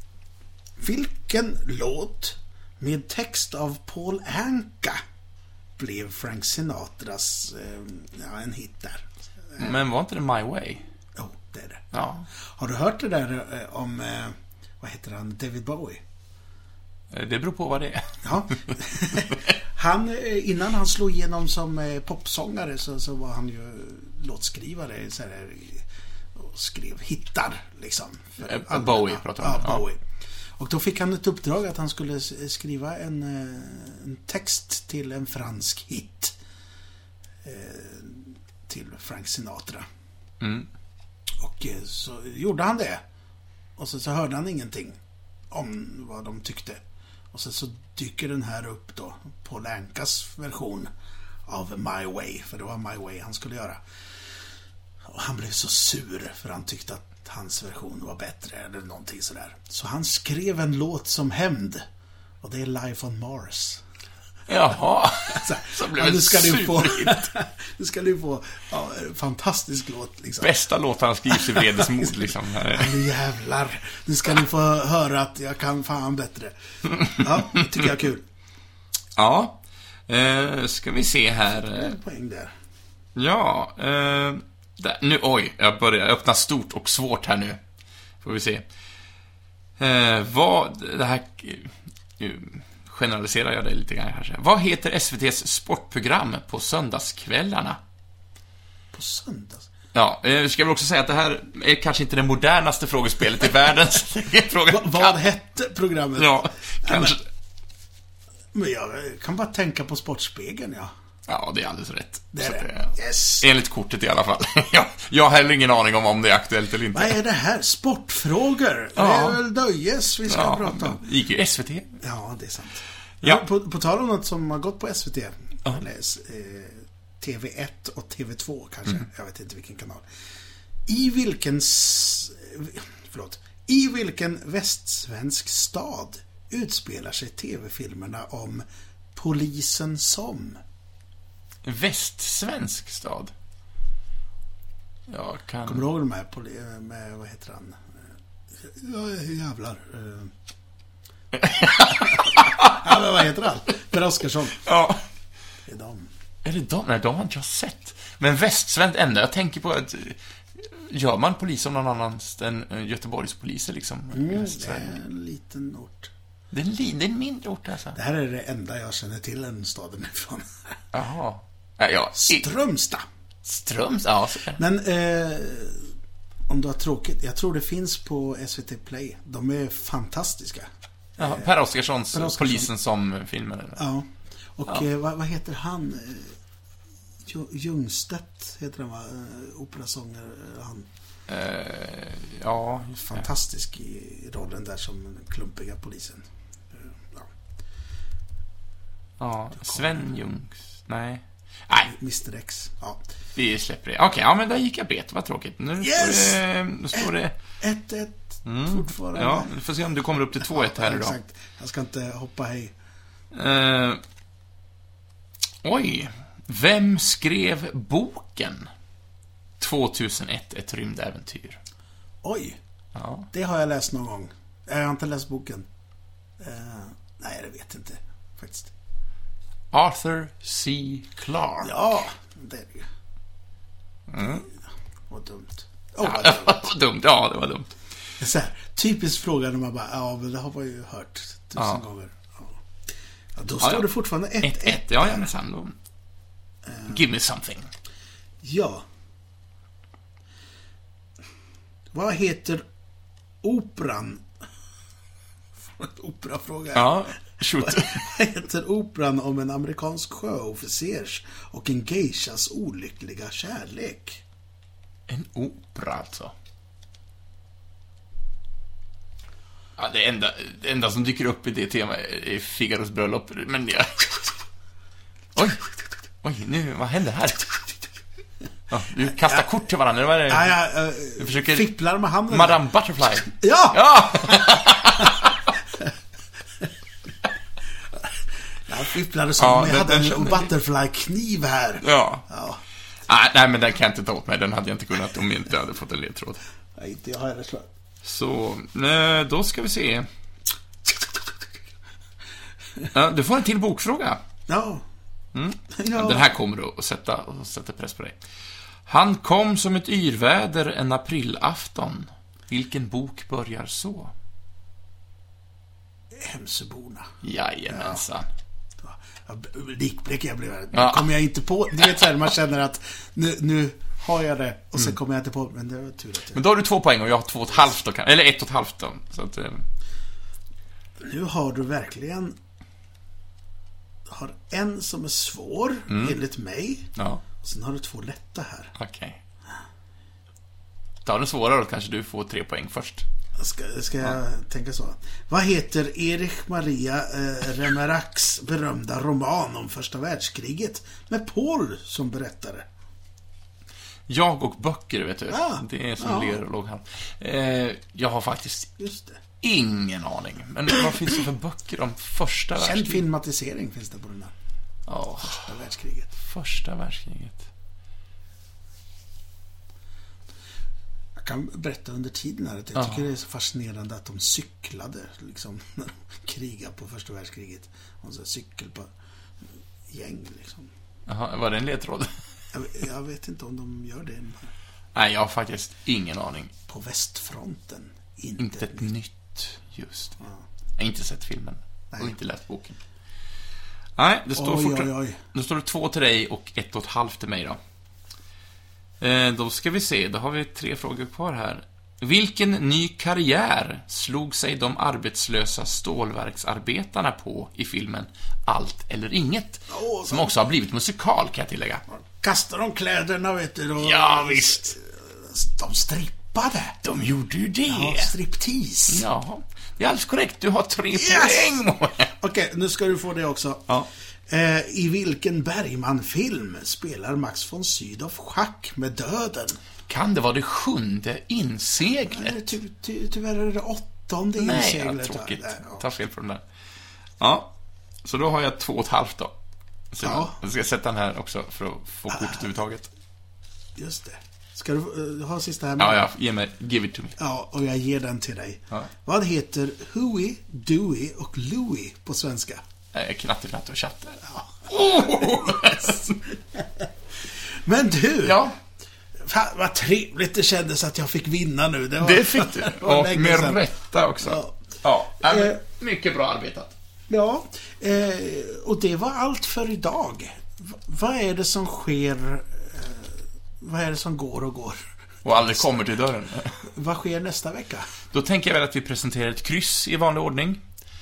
Vilken låt med text av Paul Anka blev Frank Sinatras, eh, ja, en hit där? Men var inte det My Way? Jo, det är det. Ja. Har du hört det där eh, om, eh, vad heter han, David Bowie? Eh, Det beror på vad det är. Ja. han, eh, innan han slog igenom som eh, popsångare så, så var han ju låtskrivare så här, och skrev hittar liksom. för Eh, allmänna- Bowie pratar vi om, Ja, ja. Bowie. Och då fick han ett uppdrag att han skulle s- skriva en, eh, en text till en fransk hit. Eh, Till Frank Sinatra. Mm. Och eh, så gjorde han det. Och sen så hörde han ingenting om vad de tyckte. Och sen så dyker den här upp då, Paul Ankas version av My Way, för det var My Way han skulle göra. Och han blev så sur för han tyckte att hans version var bättre eller någonting sådär. Så han skrev en låt som hämnd. Och det är Life on Mars. Jaha. Så blev det nu ska du få... nu ska du få ja, en fantastisk låt liksom. Bästa låtarna skrivs i vredesmod liksom. Nu jävlar. Nu ska ni få höra att jag kan fan bättre. Ja, det tycker jag är kul. Ja. Eh, ska vi se här. eh. En poäng där. Ja. Eh, där. Nu, oj. Jag börjar öppna stort och svårt här nu. Får vi se. Eh, vad... Det här... Nu generaliserar jag det lite grann kanske. Vad heter SVT's sportprogram på söndagskvällarna? På söndags. Ja, eh, ska vi också säga att det här är kanske inte det modernaste frågespelet i världen. så det är frågan- Va, vad hette programmet? Ja, kanske. Men jag kan bara tänka på Sportspegeln, ja. Ja, det är alldeles rätt. Det Så är att, det. Yes. Enligt kortet i alla fall. jag, jag har heller ingen aning om om det är aktuellt eller Vad inte. är det här? Sportfrågor? Det Ja. är väl nöjes vi ska Ja, prata om. men, gick ju SVT. Ja, det är sant. Ja. På, på tal om något som har gått på SVT, eller, eh, TV1 och TV2 kanske, Mm. jag vet inte vilken kanal. I vilken, s- eh, förlåt, i vilken västsvensk stad utspelar sig TV-filmerna om Polisen som? Västsvensk stad. Jag Kommer kan... du ihåg de här, poli- eh, med, vad heter han? Eh, Ja, jävlar. eh. ja, men vad heter han? Per Oscarsson. Ja. Det är de. Är det de? Nej, de har inte jag sett. Men västsvensk, enda jag tänker på är att... eh, Gör man polis om någon annans än eh, Göteborgspoliser liksom? i Det Västsverige? är en liten ort. Det är en li- det är en mindre ort alltså. Det här är det enda jag känner till den staden ifrån. Jaha. Nej, ja. I- Strömstad. Ströms? Ja, så är det. Men eh, om du har tråkigt, jag tror det finns på SVT Play. De är fantastiska. Jaha, Per Oscarssons Per Oscarsson. Polisen som filmen. eller? Ja. Och eh, vad, vad heter han? Eh, Jo- Ljungstedt heter han va? Eh, Operasångare. eh, Han Eh, ja, just det. fantastisk i rollen där som den klumpiga polisen. Eh, Ja. Ja, Sven Ljungs... Nej. Nej, Mr X. Ja. vi släpper det. Okej, ja men där gick jag bet. Vad tråkigt. Nu Yes! står det... Nu står det 1-1 fortfarande. Mm. ja, vi får se om du kommer upp till 2-1 här idag. Exakt. Jag ska inte hoppa hej. Eh, oj. Vem skrev boken 2001, ett rymdäventyr? Oj! Ja. Det har jag läst någon gång. Jag har inte läst boken. Eh, nej, det vet jag inte faktiskt. Arthur C. Clarke. Ja, det är det ju. Mm. Vad dumt. Åh, vad dumt. Vad dumt. Ja, det var dumt. Så här, typisk fråga när man bara, ja men det har man ju hört tusen Ja. gånger. Ja. Ja, då står ja. det fortfarande 1-1. 1-1, ja, jajamensan. Då... Eh. Give me something. Ja. Vad heter operan? Operafråga. Ja, shoot. Vad heter operan om en amerikansk sjöofficers och en geishas olyckliga kärlek? En opera, alltså. Ja, det enda, det enda som dyker upp i det temat är Figaros bröllop, men jag... Oj! Oj, nu, vad händer här? Ja, du kastar kort till varandra, vad är Ja, det? jag eh, försöker- fipplar med handen. Madame Butterfly. Ja! Ja! Jag fipplade som Ja, om jag den- hade den en känner vi. butterfly-kniv här. Ja. Ja, Nej, nej, men den kan jag inte ta åt mig. Den hade jag inte kunnat om jag inte hade fått en ledtråd. nej, inte jag heller så. Så, eh, då ska vi se. Ja, Du får en till bokfråga. Ja. ja. Mm. Den här kommer att sätta, att sätta press på dig. Han kom som ett yrväder en aprilafton. Vilken bok börjar så? Hemsöborna. Jajamensan. Ja, b- Likblek jag blev. Ja. Ja. kommer jag inte på. Du vet så här, man känner att nu, nu har jag det och sen kommer jag inte på. Men det var tur att jag... Men då har du två poäng och jag har två och ett halvt då, kan- eller ett och ett halvt då. Så att, eh, Nu har du verkligen... Har en som är svår, enligt mig. ja, Och sen har du två lätta här. okej. Ta den svåra då, kanske du får tre poäng först. Ska, ska jag tänka så? Vad heter Erich Maria eh, Remaraks berömda roman om första världskriget? Med Paul som berättare. Jag och böcker, vet du. Ah, det är som ja. ler och låg hand. Eh, jag har faktiskt Just det. ingen aning. Men vad finns det för böcker om första Känd världskriget? filmatisering finns det på den här. Ja, Första världskriget. första världskriget. Jag kan berätta under tiden här att jag tycker det är så fascinerande att de cyklade liksom när de krigade på första världskriget. Och så cykel på gäng liksom. Jaha, var det en ledtråd? Jag, jag vet inte om de gör det Nej, jag har faktiskt ingen aning. på västfronten. Inte, Inte ett nytt, just det. Jag har inte sett filmen. Och inte läst boken. Nej, det står Oj, fortfarande... oj, oj. Nu står det två till dig och ett och ett halvt till mig då. Eh, då ska vi se, då har vi tre frågor kvar här. Vilken ny karriär slog sig de arbetslösa stålverksarbetarna på i filmen Allt eller inget? Åh, som också har blivit musikal, kan jag tillägga. Kastar de kläderna vet du. Och Ja, visst. De strippade. De gjorde ju det! Ja, striptease. Ja, det är alldeles korrekt. Du har tre poäng, Moe. Okej, nu ska du få det också. Ja. Eh, I vilken Bergman-film spelar Max von Sydow schack med döden? Kan det vara det sjunde inseglet? Nej, ty, ty, tyvärr är det åttonde Nej, inseglet. vad här. tråkigt. Nej, ja. Tar fel på den där. Ja, så då har jag två och ett halvt då. Så Ja. Ah. Jag ska sätta den här också för att få kortet överhuvudtaget. Just det. Ska du eh, ha sista här med? Ja, ja, ge mig, give it to me. Ja, och jag ger den till dig. Ja. Vad heter Huey, Dewey och Louie på svenska? Eh, Knatte, knatte och Oh, tjatte. Men du! Ja, Fan vad trevligt det kändes att jag fick vinna nu. Det, var, det fick du. det var Och länge med sedan. rätta också. Ja. Ja, nej, men Eh. mycket bra arbetat. Ja, eh, och det var allt för idag. V- vad är det som sker? Eh, vad är det som går och går? Och aldrig kommer till dörren. Vad sker nästa vecka? Då tänker jag väl att vi presenterar ett kryss i vanlig ordning.